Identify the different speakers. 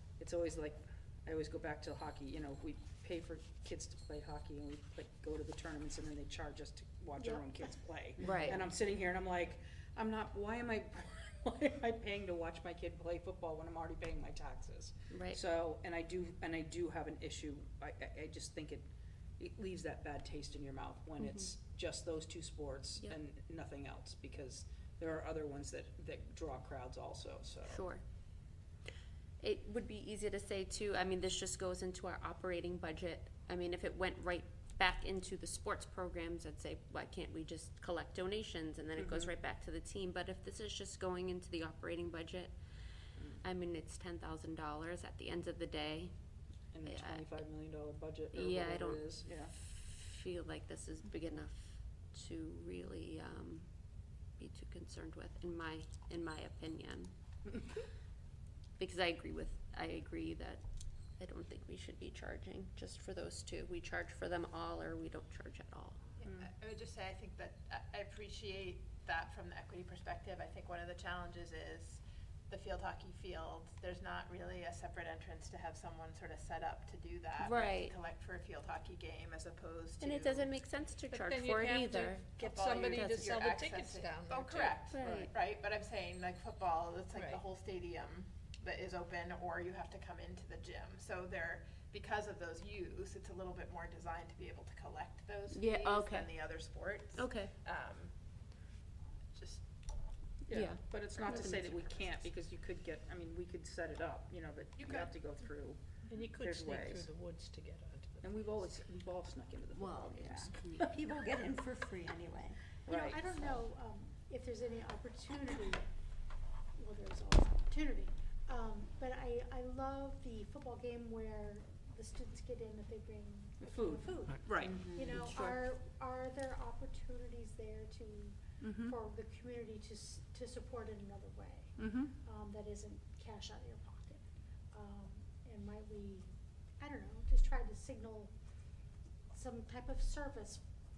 Speaker 1: it's always like, I always go back to hockey, you know, we pay for kids to play hockey and we like go to the tournaments and then they charge us to watch our
Speaker 2: Yep.
Speaker 1: own kids play.
Speaker 3: Right.
Speaker 1: And I'm sitting here and I'm like, I'm not, why am I, why am I paying to watch my kid play football when I'm already paying my taxes?
Speaker 3: Right.
Speaker 1: So, and I do, and I do have an issue, I, I, I just think it, it leaves that bad taste in your mouth when it's just those two sports
Speaker 3: Mm-hmm. Yep.
Speaker 1: and nothing else, because there are other ones that, that draw crowds also, so.
Speaker 3: Sure. It would be easy to say too, I mean, this just goes into our operating budget. I mean, if it went right back into the sports programs, I'd say, why can't we just collect donations and then it goes right back to the team? But if this is just going into the operating budget, I mean, it's ten thousand dollars at the end of the day.
Speaker 1: And the
Speaker 3: Yeah, I-
Speaker 1: twenty-five million dollar budget or
Speaker 3: Yeah, I
Speaker 1: whatever it
Speaker 3: don't-
Speaker 1: is, yeah.
Speaker 3: Feel like this is big enough to really, um, be too concerned with, in my, in my opinion. Because I agree with, I agree that I don't think we should be charging just for those two. We charge for them all or we don't charge at all.
Speaker 4: Yeah, I I would just say, I think that, uh, I- I appreciate that from the equity perspective. I think one of the challenges is the field hockey field, there's not really a separate entrance to have someone sort of set up to do that. to
Speaker 3: Right.
Speaker 4: Collect for a field hockey game as opposed to.
Speaker 3: And it doesn't make sense to charge for it either.
Speaker 4: Get
Speaker 3: somebody to
Speaker 5: sell the tickets down there,
Speaker 4: Oh,
Speaker 5: too.
Speaker 4: correct,
Speaker 3: Right.
Speaker 4: right, but I'm saying like football, it's like the
Speaker 5: Right.
Speaker 4: whole stadium that is open or you have to come into the gym. So there, because of those use, it's a little bit more designed to be able to collect those
Speaker 3: Yeah,
Speaker 4: fees
Speaker 3: okay.
Speaker 4: than the other sports.
Speaker 3: Okay.
Speaker 4: Um, just,
Speaker 1: Yeah,
Speaker 3: Yeah.
Speaker 1: but it's not to say that we
Speaker 3: Nothing
Speaker 1: can't, because you could get, I mean, we could set it up, you know, but you
Speaker 4: could.
Speaker 1: have to go through.
Speaker 5: And you could
Speaker 1: There's
Speaker 5: sneak
Speaker 1: ways.
Speaker 5: through the woods to get onto the.
Speaker 1: And we've always, we've all snuck into the football
Speaker 6: Well,
Speaker 1: games.
Speaker 6: yeah, people get in for free anyway.
Speaker 2: you know,
Speaker 1: Right.
Speaker 2: I don't know, um, if there's any opportunity, well, there's always opportunity. Um, but I, I love the football game where the students get in if they bring.
Speaker 1: The
Speaker 2: a can of
Speaker 1: food. Mm-hmm.
Speaker 2: Food.
Speaker 1: Right.
Speaker 2: You know,
Speaker 6: Sure.
Speaker 2: are, are there opportunities there
Speaker 1: Hmm?
Speaker 2: to, for the community to, s- to support in another way?
Speaker 1: Mm-hmm.
Speaker 2: um, that isn't cash out of your pocket. Um, and might we, I don't know, just try to signal some type of service